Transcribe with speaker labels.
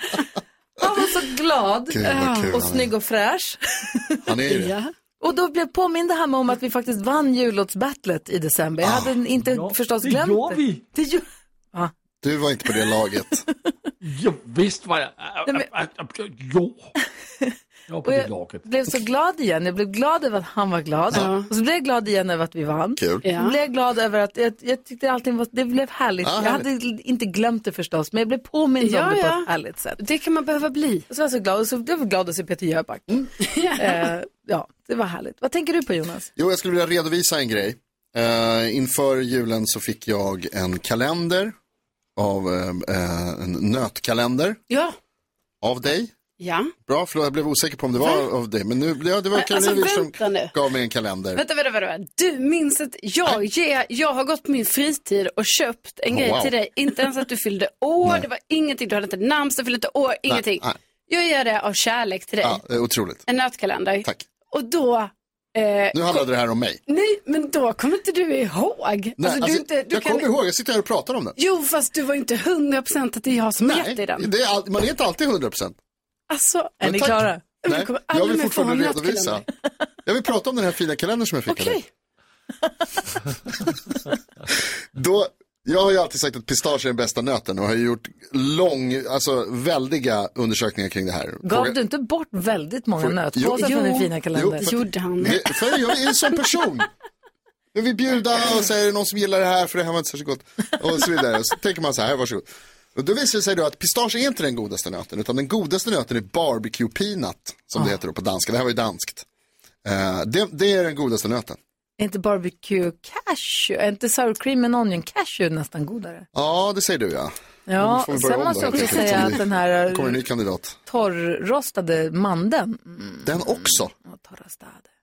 Speaker 1: Han var så glad
Speaker 2: Gud, vad kul
Speaker 1: och
Speaker 2: han är.
Speaker 1: snygg och fräsch.
Speaker 2: Han är ju det.
Speaker 1: Och då blev påminde han mig om att vi faktiskt vann jullåtsbattlet i december. Jag hade inte förstås
Speaker 3: det
Speaker 1: glömt
Speaker 3: gjorde vi.
Speaker 1: Det gjorde
Speaker 2: Du var inte på det laget.
Speaker 3: Jo, visst var jag...
Speaker 1: Nej,
Speaker 3: Jo. Jag var på
Speaker 1: Och
Speaker 3: det
Speaker 1: jag-
Speaker 3: laget.
Speaker 1: blev så glad igen. Jag blev glad över att han var glad. Och så blev jag glad igen över att vi vann.
Speaker 2: Kul.
Speaker 4: Ja.
Speaker 1: Jag blev glad över att jag, jag tyckte allting var, det blev härligt.
Speaker 2: Ja,
Speaker 1: jag hade inte glömt det förstås, men jag blev påmind
Speaker 4: Ja,
Speaker 1: om det på
Speaker 4: ja.
Speaker 1: ett härligt sätt.
Speaker 4: Det kan man behöva bli.
Speaker 1: Och så var jag så glad, och så jag var glad att se Peter Jöback. eh, ja, det var härligt. Vad tänker du på Jonas?
Speaker 2: Jo, jag skulle vilja redovisa en grej. Eh, inför julen så fick jag en kalender av eh, eh, en nötkalender
Speaker 4: Ja.
Speaker 2: av dig.
Speaker 4: Ja.
Speaker 2: Bra, förlåt, jag blev osäker på om det var av dig. Men nu, ja, det var
Speaker 4: Men
Speaker 2: Karolina
Speaker 4: alltså,
Speaker 2: Wiberg
Speaker 4: vänta
Speaker 2: som
Speaker 4: nu.
Speaker 2: gav mig en kalender.
Speaker 4: Vänta, vänta, vänta, vänta. Du minns att jag, ger, jag har gått på min fritid och köpt en
Speaker 2: Oh,
Speaker 4: grej
Speaker 2: wow.
Speaker 4: till dig. Inte ens att du fyllde år, det var ingenting. Du hade inte namnsdag, fyllde inte år, ingenting.
Speaker 2: nej.
Speaker 4: Jag gör det av kärlek till dig.
Speaker 2: Ja, det är otroligt.
Speaker 4: En nötkalender.
Speaker 2: Tack.
Speaker 4: Och då... Eh,
Speaker 2: Nu handlade det här om mig.
Speaker 4: nej, men då kommer inte du ihåg.
Speaker 2: Nej,
Speaker 4: Alltså, du
Speaker 2: alltså,
Speaker 4: inte, du
Speaker 2: jag kommer ihåg, jag sitter här och pratar om den.
Speaker 4: Jo, fast du var inte 100% att det är jag som har gett dig den.
Speaker 2: det är all, man är inte alltid 100 procent.
Speaker 4: Alltså,
Speaker 1: Är ni
Speaker 2: tack.
Speaker 1: klara?
Speaker 4: Men du kommer
Speaker 2: Jag
Speaker 4: aldrig
Speaker 2: vill
Speaker 4: mer få en
Speaker 2: fortfarande
Speaker 4: nötkalender.
Speaker 2: redovisa. Jag vill prata om den här fina kalendern som jag fick av dig.
Speaker 4: okej.
Speaker 2: Då, jag har ju alltid sagt att pistage är den bästa nöten och har ju gjort lång, alltså väldiga undersökningar kring det här.
Speaker 1: Gav
Speaker 2: Fråga-
Speaker 1: du inte bort väldigt många
Speaker 2: Fråga-
Speaker 1: nötpåsar
Speaker 2: Jo.
Speaker 1: från din fina kalender?
Speaker 2: Jo,
Speaker 4: Gjorde han?
Speaker 2: Det- För jag är en sån person. Jag vill bjuda och säga är det någon som gillar det här för det här var inte särskilt gott. Och så vidare. Så tänker man så här, varsågod. Och då visar det sig då att pistage är inte den godaste nöten utan den godaste nöten är barbecue peanut som
Speaker 4: Ah.
Speaker 2: det heter då på danska. Det här var ju danskt. Eh, det, det är den godaste nöten.
Speaker 1: Är inte barbecue cashew, är inte sour cream and onion cashew nästan godare?
Speaker 2: Ja, det säger du ja. Då
Speaker 1: Ja,
Speaker 2: får vi börja
Speaker 1: sen
Speaker 2: om
Speaker 1: måste
Speaker 2: då,
Speaker 1: jag också
Speaker 2: helt enkelt,
Speaker 1: säga
Speaker 2: om
Speaker 1: att
Speaker 2: vi-
Speaker 1: den
Speaker 2: Då
Speaker 1: här eh,
Speaker 2: kommer en ny kandidat.
Speaker 1: torrrostade Mm, mandeln,
Speaker 2: Den också.
Speaker 1: Ja, torrrostade.